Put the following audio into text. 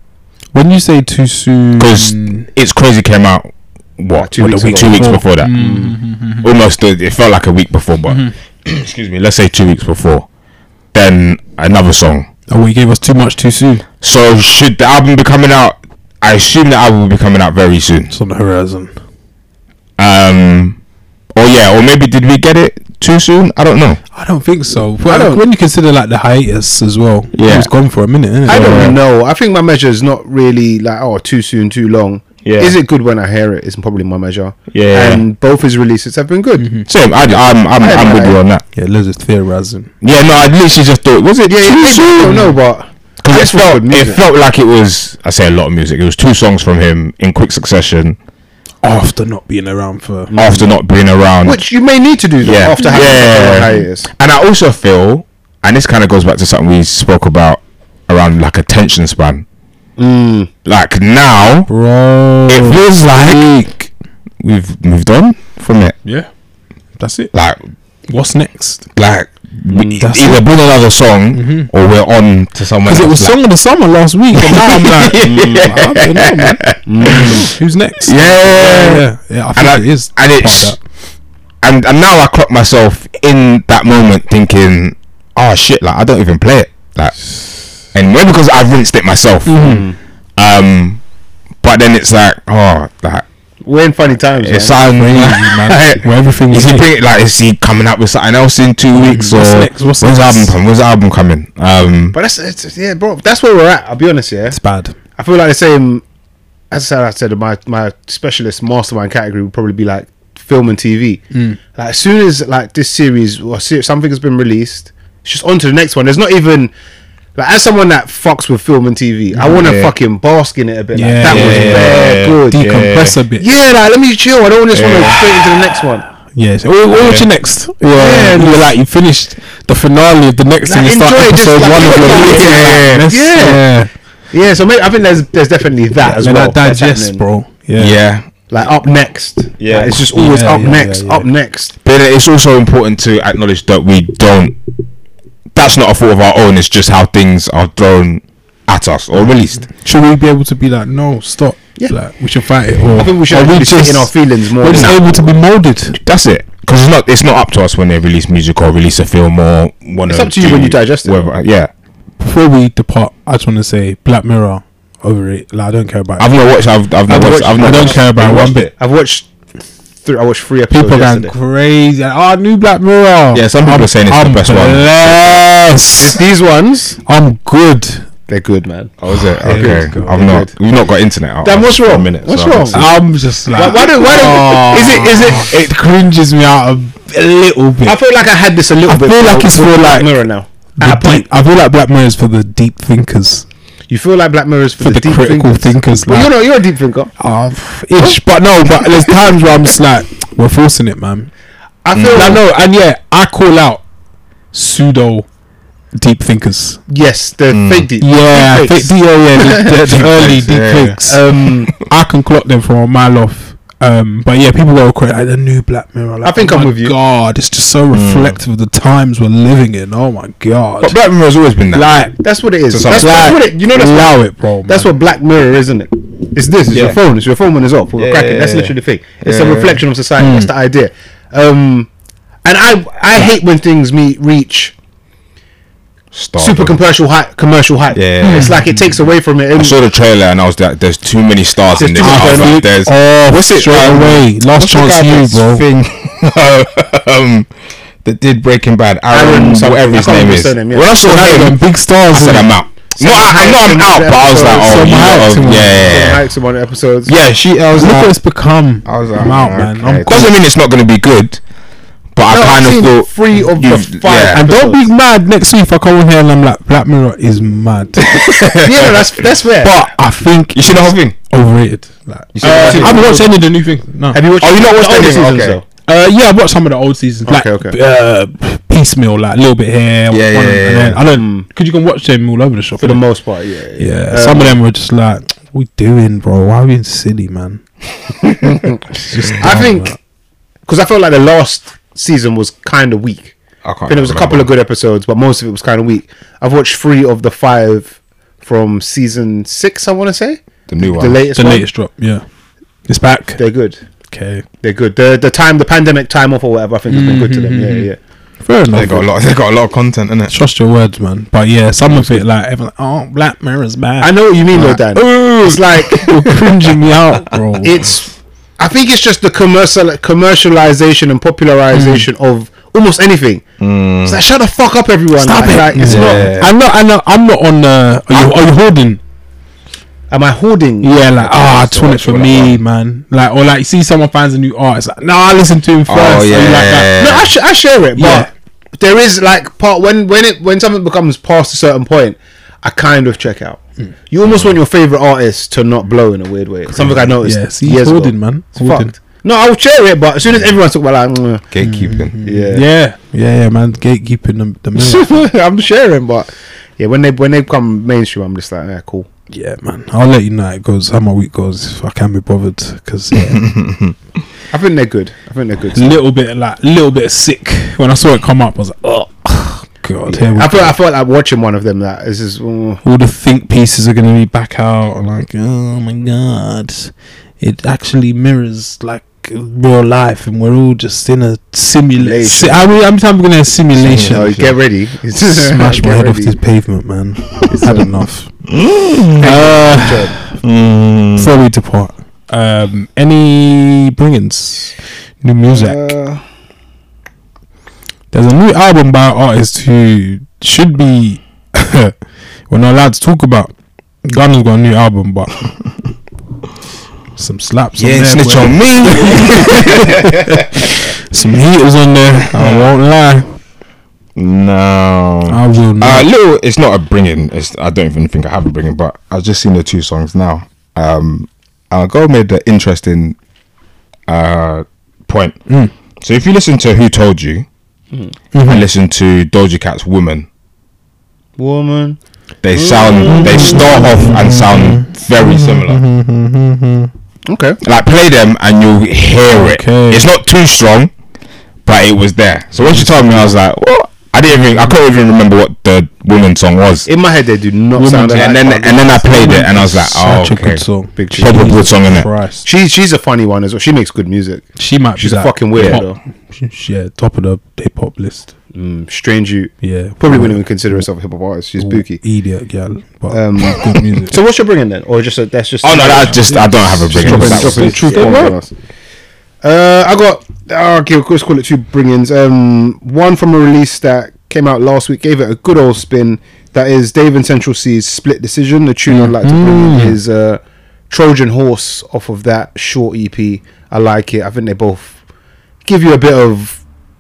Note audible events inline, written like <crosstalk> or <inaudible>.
when you say too soon, because it's crazy came out Like what Mm. two two, weeks weeks, ago. Oh. Mm-hmm. two weeks before that almost uh, it felt like a week before but <clears throat> excuse me let's say two weeks before then another song oh, we gave us too much too soon. so should the album be coming out I assume the album will be coming out very soon It's on the horizon. um or yeah or maybe did we get it too soon? I don't know. I don't think so. Well, when you consider like the hiatus as well, Yeah. he was gone for a minute. Innit? I don't know. I think my measure is not really like oh too soon, too long. Yeah. Is it good when I hear it? Is probably my measure. Yeah. And both his releases have been good. Same. I, I'm I'm, I'm with you on that. Yeah, Liz is theorizing. Yeah. No. I literally just thought. Was it Yeah, too yeah, I soon? don't know, but Because it this was felt good music. it felt like it was. I say a lot of music. It was two songs from him in quick succession After not being around for after not being around. which you may need to do though, yeah. after having a long hiatus. And I also feel, and this kind of goes back to something we spoke about around like attention span. Mm. Like now, bro, it feels like we've moved on from it. yeah, that's it. Like, What's next? like we That's either bring another song Mm-hmm. or we're on to someone. Because it was else, song of the summer last week, and now I'm like, mm, I don't know, man. Who's next? Yeah. yeah, yeah. yeah I think and I, it is. and part it's of that. and and now I clock myself in that moment thinking, oh shit, like I don't even play it, like, and well because I've rinsed it myself. Mm-hmm. Um, but then it's like, oh, like We're in funny times. it man. sounds <laughs> man. Where everything is was he new. bringing, like is he coming out with something else in two weeks What's or next? What's when's the next? album coming? When's the album coming? Um, But that's it's, yeah, bro. That's where we're at. I'll be honest, yeah. It's bad. I feel like the same. As I said, I said my my specialist mastermind category would probably be like film and TV. Mm. Like as soon as like this series or se- something has been released, it's just on to the next one. There's not even like as someone that fucks with film and TV, I want to Yeah. fucking bask in it a bit. Like, Yeah, that was yeah, very good. Decompress a bit. Yeah, like let me chill. I don't just want to straight into the next one. Yeah. So, what, what's your next? Yeah. you were like you finished the finale of the next Like, thing. You start enjoy this, episode like, one of your yeah, meeting, yeah, like, yeah. yeah. Yeah, so maybe I think there's there's definitely that as Then well. I that's digest, happening. bro. Yeah. yeah, Like up next. Yeah. Like, it's just always Yeah, up yeah, next, yeah, yeah. up next. But it's also important to acknowledge that we don't. That's not a fault of our own. It's just how things are thrown at us or released. Should we be able to be like, no, stop? Yeah. Like, we should fight it. Or I think we should are really sit in our feelings more. We're just able to be molded. That's it. Because it's not. It's not up to us when they release music or release a film or one. It's up to you when you digest it. yeah, Before we depart, I just want to say Black Mirror over it. Like, I don't care about I've it. not watched. I've, I've not I've watched. watched- I've not I don't watched- care about I've one watched bit. it. I've watched three I watched three episodes. People going yesterday. crazy. Oh, new Black Mirror. Yeah, some people are saying it's the I'm best one. blessed. These ones I'm good. they're good, man. Oh, is it? let's Okay. go. I've not. We've not got internet. out Dan, what's for a wrong? minute, What's so I wrong? can't see. I'm just like why do- why do- is it is it it cringes me out a, a little bit. Oh. I feel like I had this a little I bit. feel like it's with for, Black like- Mirror now. The At a point, deep- I feel like Black Mirror is for the deep thinkers, you feel like Black Mirror is for, for the, the, deep critical thinkers. thinkers. Well, like, you're not. You're a deep thinker. uh, ish, but no, but there's times where I'm just like, we're forcing it, man. I feel. And I like, know, and yeah, I call out pseudo deep thinkers. Yes, the fake deep. Yeah, deep fake, fakes. yeah, yeah, the, <laughs> the, the early deep yeah, yeah. fakes. Um, <laughs> I can clock them from a mile off. Um, but yeah, people go crazy. Like the new Black Mirror. Like, I think oh I'm my with you. God, it's just so Hmm. reflective of the times we're living in. Oh my God. But Black Mirror's always been that. like, That's what it is. some- That's, that's what it. You know that's what, allow it, bro. that's man. what Black Mirror is, isn't it? It's this. It's your Yeah. phone. It's your phone when it's off. We're Yeah, cracking. yeah, That's yeah. literally the thing. It's Yeah. a reflection of society. That's the idea. Um, and I I hate when things meet reach Stop. super commercial hype. Commercial hype. Oh, Yeah. It's like it takes away from it. I And saw the trailer and I was like, "There's too many stars in There's this." too I was many- like, "There's Oh, what's it? straight um, away. Last what's the chance guy you, that's bro. Thing, <laughs> um, that did Breaking Bad. Aaron, Aaron- so whatever I his name can't remember is. his surname, yeah. When I saw him, big stars. I said innit? I'm out. No, I, I know I'm out, but I was like, "Oh, Some you hype to know, me. yeah, yeah, yeah." Some episodes. yeah. She, I was Look what like, it's become. I was like, oh I'm out, okay. man. I'm cool. Doesn't mean it's not going to be good, but I I've kind seen of thought three of the you've- five yeah. And don't be mad next week if I come on here and I'm like, Black Mirror is mad. <laughs> yeah, no, <laughs> that's that's fair. But I think you see the whole thing. overrated. Like, see the whole I haven't thing? watched any of the new thing. No. have you watched? Oh, you not watched the older any? seasons, Okay. though? Uh, yeah, I've watched some of the old seasons. Like, Okay, okay. Uh, piecemeal, like a little bit here. Yeah, yeah, and yeah, then- yeah. I don't because you can watch them all over the shop. Hmm. For the Um, innit? most part, yeah. yeah. yeah, some of them were just like, "What we doing, bro? Why are we being silly, <laughs> man?" I think because I felt like the last season was kind of weak. I can't I think there was a remember. couple of good episodes, but most of it was kind of weak. I've watched three of the five from season six. I want to say The new the one. latest. the one. latest drop, yeah, it's back. They're good. Okay, They're good. The the time the pandemic time off or whatever. I think has been good to them. Yeah, Mm-hmm. yeah. fair They enough. got a lot. They got a lot of content in it. Trust your words, man. But yeah, some of it, like, everyone, like, oh, Black Mirror's bad. I know what you mean <laughs> though, Dan. Oh. It's like You're cringing me out, <laughs> bro. Mm. it's I think it's just the commercial commercialization and popularization of almost anything. It's like shut the fuck up, everyone. Stop like, it. like, it's Yeah. I know, I know, I'm not on the. Are you, are you hoarding? not. Am I hoarding? Yeah, like ah, so oh, I want it much for for that me, man. Like or like, see someone finds a new artist, like, nah, I listen to him first. Oh, and yeah. like that. No, I, sh- I share it, but Yeah. there is like part when when it when something becomes past a certain point, I kind of check out. Hmm. You almost want your favorite artist to not blow in a weird way. Something I noticed. Yeah, see, years ago. hoarding, man. It's Hoarding. fucked. No, I'll share it, but as soon as everyone's talking about like, mm, Gatekeeping. yeah, Yeah, yeah, yeah, man. Gatekeeping the, the mill. <laughs> I'm sharing, but yeah, when they when they come mainstream, I'm just like, yeah, cool. yeah, man. I'll let you know how it goes, how my week goes, if I can be bothered. Because yeah, I think they're good. I think they're <laughs> good. a little bit, like, little bit sick. When I saw it come up, I was like, oh, <sighs> God, here we I go. felt I felt like watching one of them. That is just mm, All the think pieces are going to be back out. and like, oh my God. It actually mirrors, like, real life, and we're all just in a simulation. Simulation. I mean, I'm talking in a simulation. oh, get ready. <laughs> Smash my Get head off ready. this pavement, man. It's had enough. uh, before we depart, um, any bringings? New music. Uh, There's a new album by an artist who should be <laughs> we're not allowed to talk about. Gunna's got a new album, but some slaps. on Yeah, there, snitch boy. on <laughs> me. Some heat was on there. I won't lie. no. I will Uh, not. little, it's not a bringing. It's I don't even think I have a bringing, but I've just seen the two songs now. Um, uh, Go made an interesting uh point. So if you listen to Who Told You, and listen to Doja Cat's Woman, woman. they sound they start off and sound very similar. Okay. Like play them and you'll hear it. Okay. It's not too strong, but it was there. So when she told me, I was like, what? I didn't even I couldn't even remember what the woman song was. In my head, they do not sound like and then and then I played it and I was like, oh, Such a okay. good song. Big Proper good song, innit? Christ. She she's a funny one as well. She makes good music. She might She's be a that fucking weirdo. top- she- Yeah, top of the hip hop list. Mm, strange you. Yeah, Probably wouldn't even consider herself a hip hop artist. She's booky. Idiot girl, but Um, <laughs> good music. So what's your bringing then, or just a, that's just? Oh no, that's just I don't have a big. dropping, that was- dropping truth bombs on us. Uh, I got oh, okay. Let's call it two bring-ins. Um, one from a release that came out last week. Gave it a good old spin. That is Dave and Central C's split decision. The tune I'd like to bring in is uh, Trojan Horse off of that short EP. I like it. I think they both give you a bit of